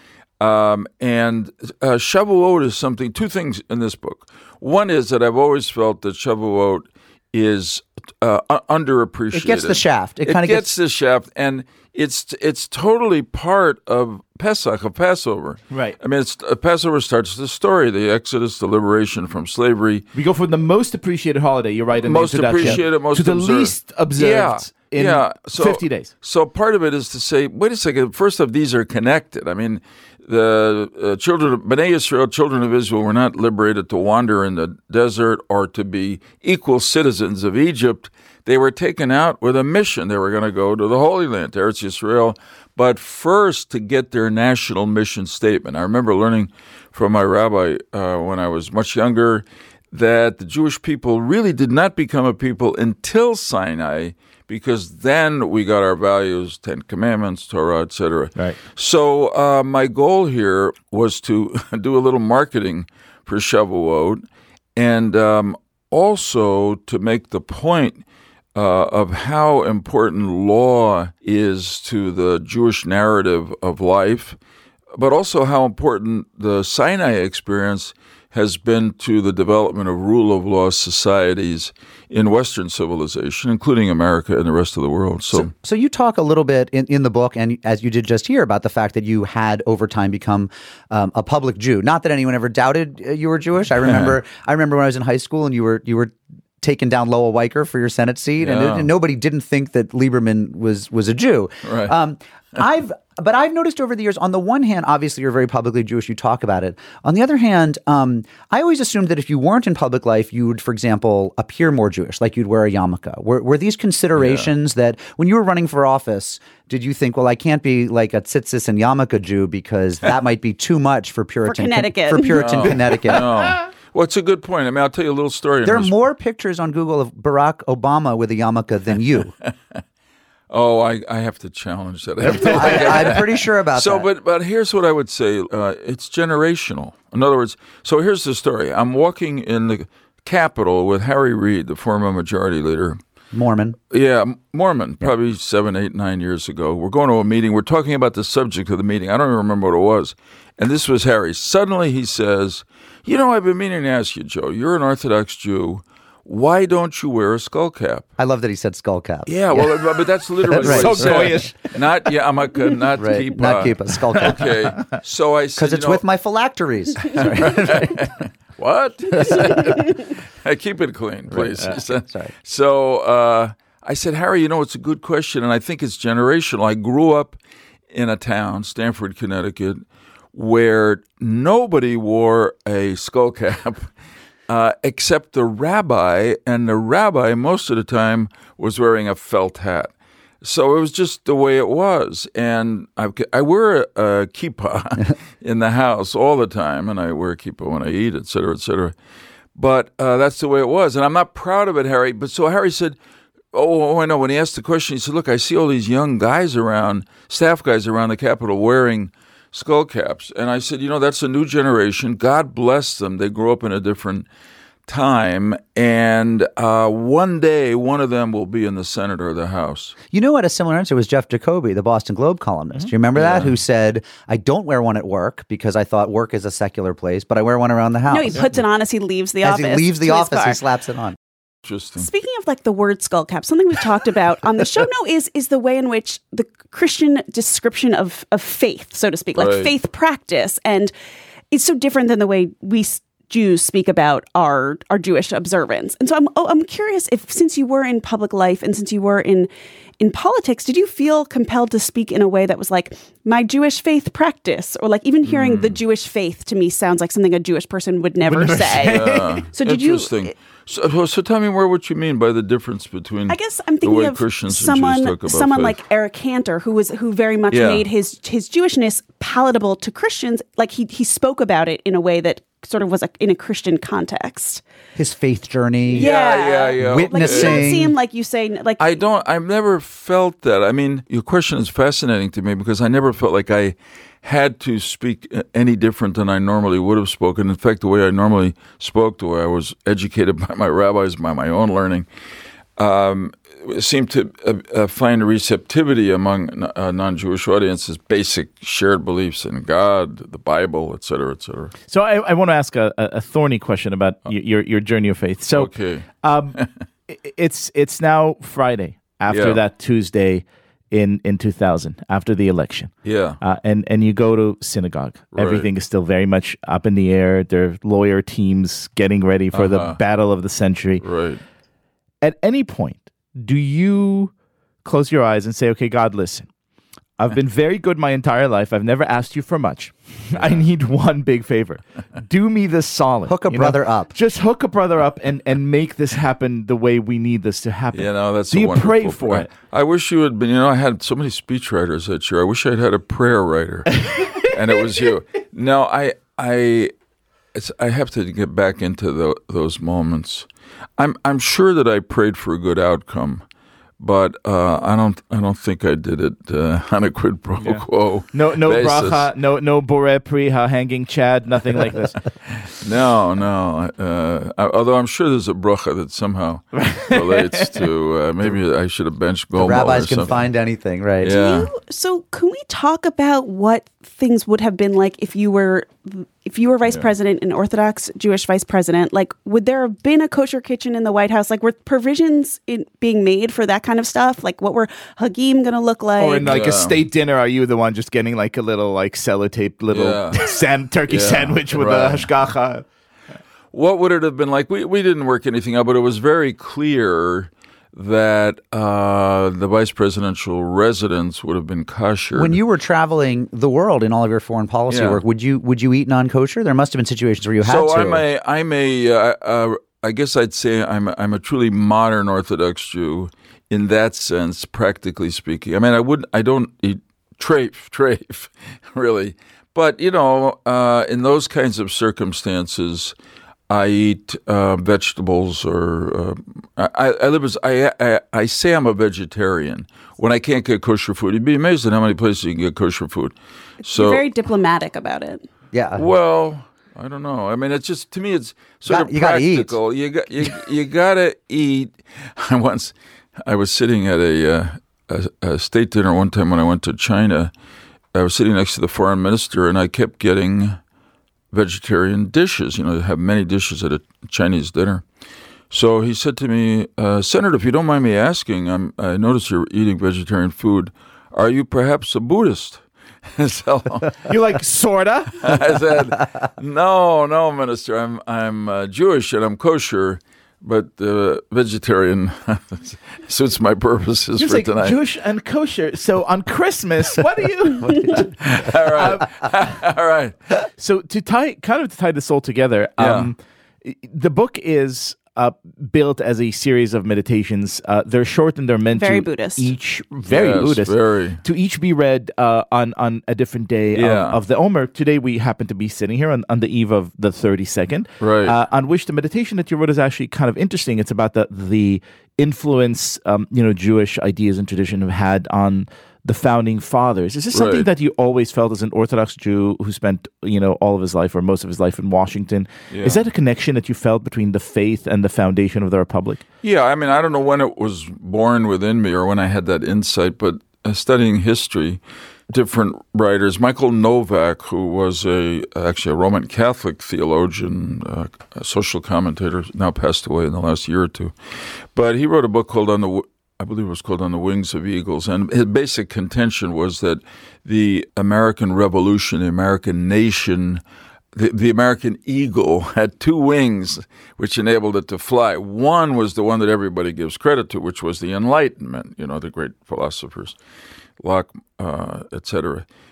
Um, and uh, Shavuot is something, two things in this book. One is that I've always felt that Shavuot is uh, u- underappreciated. It gets the shaft. It It, kinda gets gets- the shaft, and it's it's totally part of Pesach, of Passover. Right. I mean, it's uh, Passover starts the story, the Exodus, the liberation from slavery. We go from the most appreciated holiday. You're right. In most the appreciated, most to the observed. least observed Yeah, in yeah. So, 50 days. So part of it is to say, wait a second. First of these are connected. I mean, the uh, children of Bnei Israel, children of Israel, were not liberated to wander in the desert or to be equal citizens of Egypt. They were taken out with a mission. They were going to go to the Holy Land, to Eretz Yisrael, but first to get their national mission statement. I remember learning from my rabbi uh, when I was much younger that the Jewish people really did not become a people until Sinai, because then we got our values, Ten Commandments, Torah, etc. Right. So uh, my goal here was to do a little marketing for Shavuot, and um, also to make the point uh, of how important law is to the Jewish narrative of life, but also how important the Sinai experience has been to the development of rule of law societies in Western civilization, including America and the rest of the world. So, So you talk a little bit in, in the book, and as you did just here, about the fact that you had over time become um, a public Jew. Not that anyone ever doubted uh, you were Jewish. I remember. I remember when I was in high school, and you were you were taking down Lowell Weicker for your Senate seat, and, Yeah. and nobody didn't think that Lieberman was was a Jew. Right. Um, I've but I've noticed over the years. On the one hand, obviously you're very publicly Jewish. You talk about it. On the other hand, um, I always assumed that if you weren't in public life, you would, for example, appear more Jewish, like you'd wear a yarmulke. Were, were these considerations that when you were running for office, did you think, well, I can't be like a tzitzis and yarmulke Jew because that might be too much for Puritan Connecticut. for Puritan Connecticut? no. Well, it's a good point. I mean, I'll tell you a little story. There are more pictures on Google of Barack Obama with a yarmulke than you. Oh, I, I have to challenge that. I have to- I, I'm pretty sure about so, that. but but here's what I would say. Uh, it's generational. In other words, so here's the story. I'm walking in the Capitol with Harry Reid, the former Majority Leader. Mormon. Yeah, Mormon, probably seven, eight, nine years ago. We're going to a meeting. We're talking about the subject of the meeting. I don't even remember what it was. And this was Harry. Suddenly he says, You know, I've been meaning to ask you, Joe, you're an Orthodox Jew. Why don't you wear a skull cap? I love that he said skull cap. Yeah, well, but- that's literally Right. what So he. Not yeah, I'm a, not Right. keep Not keep a skull cap. Okay, so I said Because it's know, with my phylacteries. what? Hey, keep it clean, please. so, sorry. So uh, I said, Harry, you know, it's a good question, and I think it's generational. I grew up in a town, Stamford, Connecticut, where nobody wore a skull cap. Uh, except the rabbi, and the rabbi most of the time was wearing a felt hat. So it was just the way it was, and I, I wear a, a kippah in the house all the time, and I wear a kippah when I eat, et cetera, et cetera. But uh, that's the way it was, and I'm not proud of it, Harry. But so Harry said, "Oh, oh, I know." When he asked the question, he said, "Look, I see all these young guys around, staff guys around the Capitol wearing skull caps," and I said, "You know, that's a new generation. God bless them. They grew up in a different." time and uh, one day one of them will be in the senate or the house You know what? A similar answer was Jeff Jacoby, the Boston Globe columnist. Do you remember that? Who said, "I don't wear one at work because I thought work is a secular place, but I wear one around the house." No, he puts it on as he leaves the As office. he leaves the office, he slaps it on. Interesting Speaking of like the word skull cap, something we've talked about on the show now is is the way in which the Christian description of of faith, so to speak, like Right. faith practice, and it's so different than the way we Jews speak about our our Jewish observance. And so I'm oh, I'm curious if since you were in public life and since you were in in politics, did you feel compelled to speak in a way that was like my Jewish faith practice, or like even hearing the hmm. Jewish faith to me sounds like something a Jewish person would never say. Yeah. So did you- interesting so, so, so tell me more what you mean by the difference between I guess I'm thinking of Christians someone, Jews talk about someone faith. like Eric Cantor, who was who very much Yeah. made his his Jewishness palatable to Christians. Like he he spoke about it in a way that sort of was a, in a Christian context. His faith journey. yeah, yeah, yeah. Like you don't seem like you say like I don't. I've never felt that. I mean, your question is fascinating to me because I never felt like I had to speak uh, any different than I normally would have spoken. In fact, the way I normally spoke, the way I was educated by my rabbis, by my own learning, um, seemed to uh, uh, find receptivity among uh, non-Jewish audiences. Basic shared beliefs in God, the Bible, et cetera, et cetera. So I, I want to ask a, a thorny question about y- your your journey of faith. So Okay. um, it's it's now Friday after Yeah. that Tuesday in in 2000 after the election. Yeah. Uh, and and you go to synagogue. Everything is still very much up in the air. There are lawyer teams getting ready for the Uh-huh. battle of the century. Right. At any point, do you close your eyes and say, "Okay, God, listen. I've been very good my entire life. I've never asked you for much. I need one big favor. Do me this solid. Hook a you know? brother up. Just hook a brother up and and make this happen the way we need this to happen. You know, that's Do a you wonderful pray for prayer. it? I wish you had been. You know, I had so many speechwriters that year. I wish I'd had a prayer writer, and it was you. No, I, I, it's, I have to get back into tho- those moments. I'm, I'm sure that I prayed for a good outcome, but uh, I don't, I don't think I did it uh, on a quid pro quo. No, no basis. bracha, no, no bore priha, hanging chad, nothing like this. No, no. Uh, I- although I'm sure there's a bracha that somehow relates to. Uh, maybe I should have benched Gomel. Rabbis or can something. find anything, right? Yeah. So can we talk about what things would have been like if you were if you were vice president, an Orthodox Jewish vice president? Like, would there have been a kosher kitchen in the White House? Like, were provisions in, being made for that kind of stuff? Like, what were Hagim going to look like? Or in like Yeah. a state dinner, are you the one just getting like a little like sellotape little Yeah. san- turkey Yeah, sandwich with right. a hashgacha? What would it have been like? We we didn't work anything out, but it was very clear that uh, the vice presidential residence would have been kosher. When you were traveling the world in all of your foreign policy Yeah. work, would you would you eat non kosher? There must have been situations where you had so to. I'm a I'm a uh, uh, I guess I'd say I'm a, I'm a truly modern Orthodox Jew in that sense, practically speaking. I mean, I wouldn't I don't eat treif treif really, but you know, uh, in those kinds of circumstances. I eat uh, vegetables, or uh, I, I live as I, I I say I'm a vegetarian when I can't get kosher food. You'd be amazed at how many places you can get kosher food. So You're very diplomatic about it. yeah. well, I don't know. I mean, it's just to me, it's sort Got- of you gotta eat. You got you you gotta eat. I once I was sitting at a, uh, a a state dinner one time when I went to China. I was sitting next to the foreign minister, and I kept getting vegetarian dishes. You know, they have many dishes at a Chinese dinner. So he said to me, uh, Senator, if you don't mind me asking, I'm, I notice you're eating vegetarian food. Are you perhaps a Buddhist? so You're like sorta. I said, "No, no, Minister. I'm I'm uh, Jewish and I'm kosher, but uh, vegetarian suits my purposes You're for like tonight." Jewish and kosher. So on Christmas, what do you? all right, all right. so to tie, kind of to tie this all together, Yeah. um, the book is uh, built as a series of meditations. Uh, they're short and they're meant Very to Buddhist. each very Yes, Buddhist very. to each be read uh, on on a different day Yeah. of, of the Omer. Today we happen to be sitting here on, on the eve of the thirty second, Right. Uh, on which the meditation that you wrote is actually kind of interesting. It's about the the influence um, you know Jewish ideas and tradition have had on the founding fathers. Is this something Right. that you always felt as an Orthodox Jew who spent you know all of his life or most of his life in Washington? Is that a connection that you felt between the faith and the foundation of the republic? Yeah, I mean, I don't know when it was born within me or when I had that insight, but uh, studying history, different writers, Michael Novak, who was a actually a Roman Catholic theologian, uh, a social commentator, now passed away in the last year or two, but he wrote a book called On the I believe it was called On the Wings of Eagles. And his basic contention was that the American Revolution, the American nation, the, the American eagle had two wings which enabled it to fly. One was the one that everybody gives credit to, which was the Enlightenment, you know, the great philosophers, Locke, uh, etc.